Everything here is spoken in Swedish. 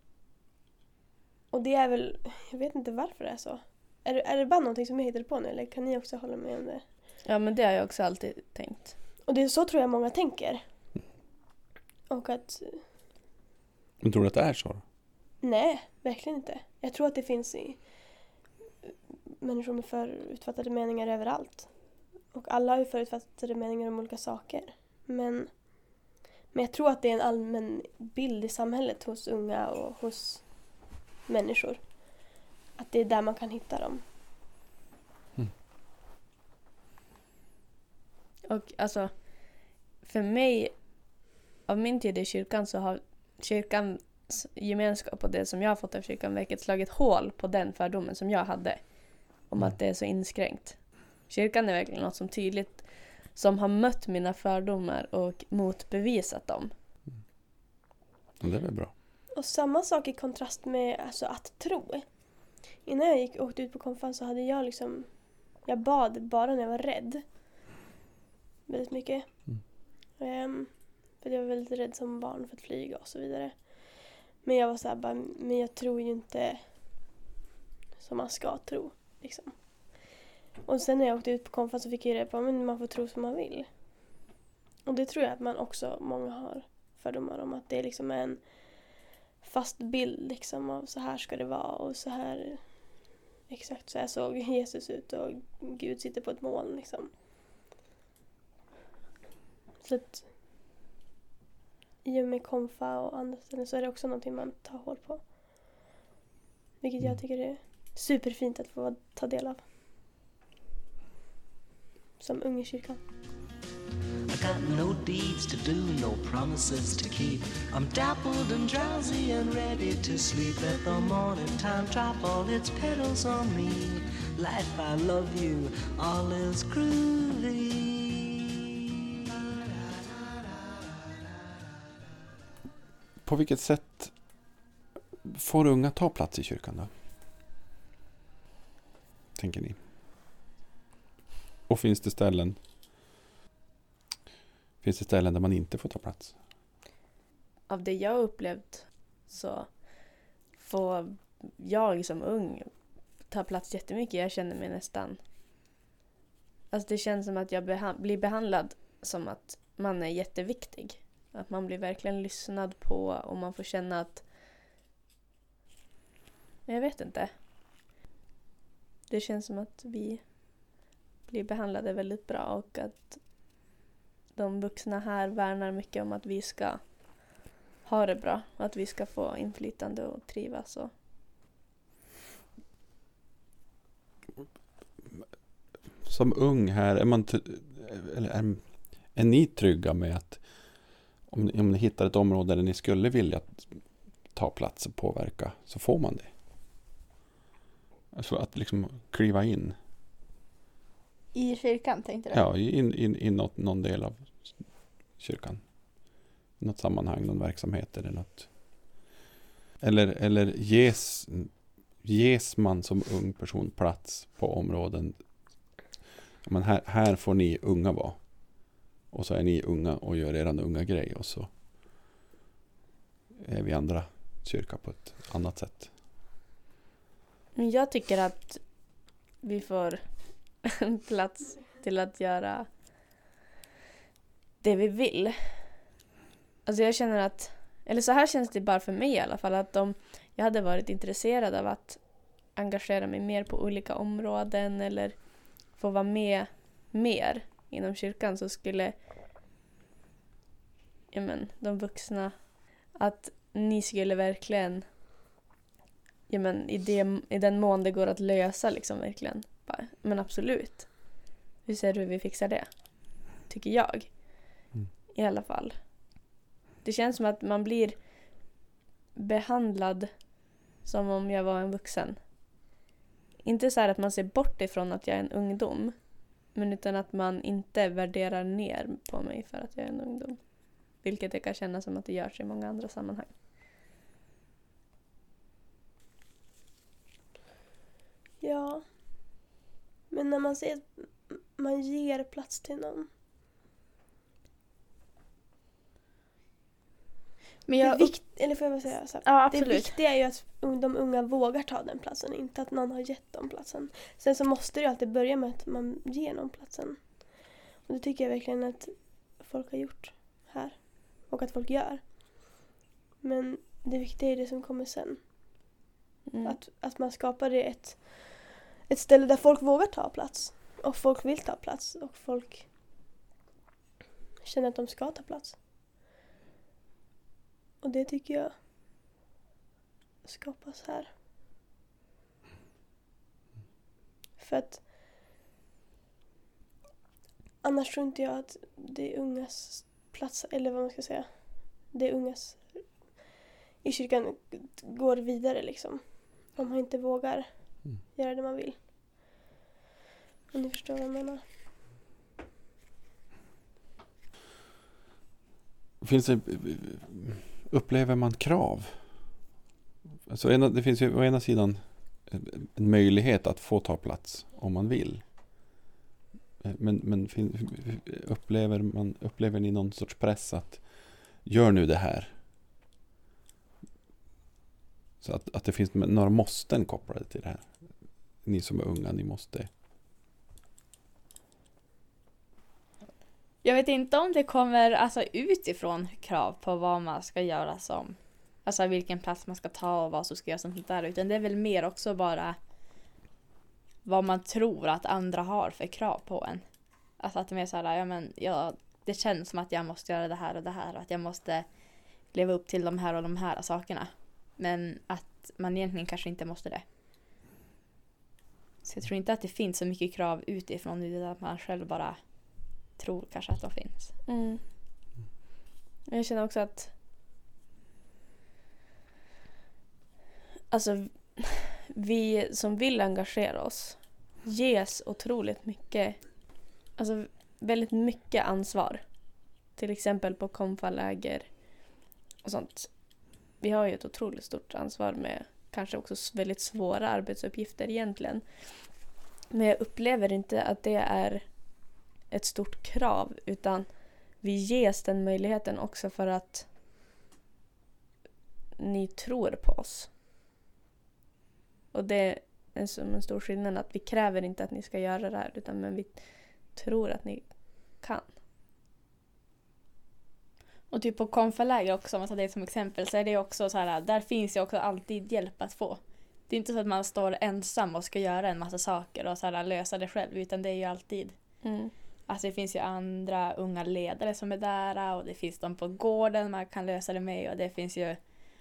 och det är väl, jag vet inte varför det är så. Är det, är det bara någonting som jag hittade på nu eller kan ni också hålla med om det? Ja men det har jag också alltid tänkt. Och det är så tror jag många tänker. Och att Men tror du att det är så? Nej, verkligen inte. Jag tror att det finns i människor med förutfattade meningar överallt. Och alla har ju förutfattade meningar om olika saker. Men, men jag tror att det är en allmän bild i samhället hos unga och hos människor. Att det är där man kan hitta dem. Och alltså, för mig, av min tid i kyrkan så har kyrkans gemenskap och det som jag har fått av kyrkan verkligen slagit hål på den fördomen som jag hade. Om Mm. att det är så inskränkt. Kyrkan är verkligen något som tydligt, som har mött mina fördomar och motbevisat dem. Ja, Det är väl bra. Och samma sak i kontrast med alltså, att tro. Innan jag gick, åkte ut på konferens så hade jag liksom... Jag bad bara när jag var rädd. Väldigt mycket. Mm. Ehm, för jag var väldigt rädd som barn för att flyga och så vidare. Men jag var så här bara, men jag tror ju inte som man ska tro. Liksom. Och sen när jag åkte ut på konferens så fick jag reda på att man får tro som man vill. Och det tror jag att man också, många har fördomar om att det liksom är en fast bild liksom av så här ska det vara och så här exakt så här såg Jesus ut och Gud sitter på ett moln liksom. Så att i och med konfa och andra ställen så är det också någonting man tar hål på. Vilket Mm. jag tycker är superfint att få ta del av. Som ung i kyrkan. I got no deeds to do, no promises to keep. I'm dappled and drowsy and ready to sleep. Let the morning time drop all its petals on me. Life, I love you, all is groovy. På vilket sätt får unga ta plats i kyrkan då? Tänker ni? Och finns det ställen Finns det ställen där man inte får ta plats? Av det jag upplevt så får jag som ung ta plats jättemycket. Jag känner mig nästan... Alltså det känns som att jag beha- blir behandlad som att man är jätteviktig. Att man blir verkligen lyssnad på och man får känna att... Jag vet inte. Det känns som att vi blir behandlade väldigt bra och att de vuxna här värnar mycket om att vi ska ha det bra och att vi ska få inflytande och trivas. Och... Som ung här, är, man eller är, är ni trygga med att om, om ni hittar ett område där ni skulle vilja ta plats och påverka så får man det? Alltså att liksom kliva in i kyrkan tänkte du? Ja, in, in, in något, någon del av kyrkan. Något sammanhang, någon verksamhet eller något. Eller, eller ges, ges man som ung person plats på områden. Men här, här får ni unga vara. Och så är ni unga och gör er unga grej. Och så är vi andra kyrka på ett annat sätt. Men jag tycker att vi får en plats till att göra det vi vill. Alltså jag känner att, eller så här känns det bara för mig i alla fall, att om jag hade varit intresserad av att engagera mig mer på olika områden eller få vara med mer inom kyrkan så skulle ja men, de vuxna, att ni skulle verkligen ja men i, det, i den mån det går att lösa liksom verkligen. Bara, men absolut. Hur ser du hur vi fixar det? Tycker jag. Mm. I alla fall. Det känns som att man blir behandlad som om jag var en vuxen. Inte så här att man ser bort ifrån att jag är en ungdom. Men utan att man inte värderar ner på mig för att jag är en ungdom. Vilket det kan kännas som att det görs i många andra sammanhang. Ja. Men när man säger att man ger plats till någon. Men Det, jag... vikt, eller får jag säga så ja, Det viktiga är ju att de unga vågar ta den platsen, inte att någon har gett dem platsen. Sen så måste det ju alltid börja med att man ger någon platsen. Och det tycker jag verkligen att folk har gjort här. Och att folk gör. Men det viktiga är det som kommer sen. Mm. Att, att man skapar det ett, ett ställe där folk vågar ta plats. Och folk vill ta plats. Och folk känner att de ska ta plats. Och det tycker jag skapas här. För att annars tror inte jag att det är ungas plats, eller vad man ska säga, det är ungas i kyrkan går vidare liksom. Om man inte vågar Mm. göra det man vill. Om ni förstår vad jag menar. Finns det, upplever man krav? Alltså ena, det finns ju å ena sidan en möjlighet att få ta plats om man vill. Men, men upplever, man, upplever ni någon sorts press att gör nu det här? Så att, att det finns några måsten kopplade till det här. Ni som är unga, ni måste. Jag vet inte om det kommer alltså, utifrån krav på vad man ska göra som... Alltså vilken plats man ska ta och vad som ska göras sånt där. Utan det är väl mer också bara vad man tror att andra har för krav på en. Alltså att det är mer så här, ja men ja, det känns som att jag måste göra det här och det här och att jag måste leva upp till de här och de här sakerna. Men att man egentligen kanske inte måste det. Så jag tror inte att det finns så mycket krav utifrån utan att man själv bara tror kanske att de finns. Mm. Jag känner också att Alltså vi som vill engagera oss ges otroligt mycket Alltså väldigt mycket ansvar. Till exempel på konfaläger och sånt. Vi har ju ett otroligt stort ansvar med kanske också väldigt svåra arbetsuppgifter egentligen. Men jag upplever inte att det är ett stort krav utan vi ges den möjligheten också för att ni tror på oss. Och det är som en stor skillnad att vi kräver inte att ni ska göra det här utan men vi tror att ni kan. Och typ på konfaläger också, om man tar det som exempel, så är det också så här, där finns ju också alltid hjälp att få. Det är inte så att man står ensam och ska göra en massa saker och så här, lösa det själv, utan det är ju alltid Mm. Alltså det finns ju andra unga ledare som är där och det finns de på gården man kan lösa det med och det finns ju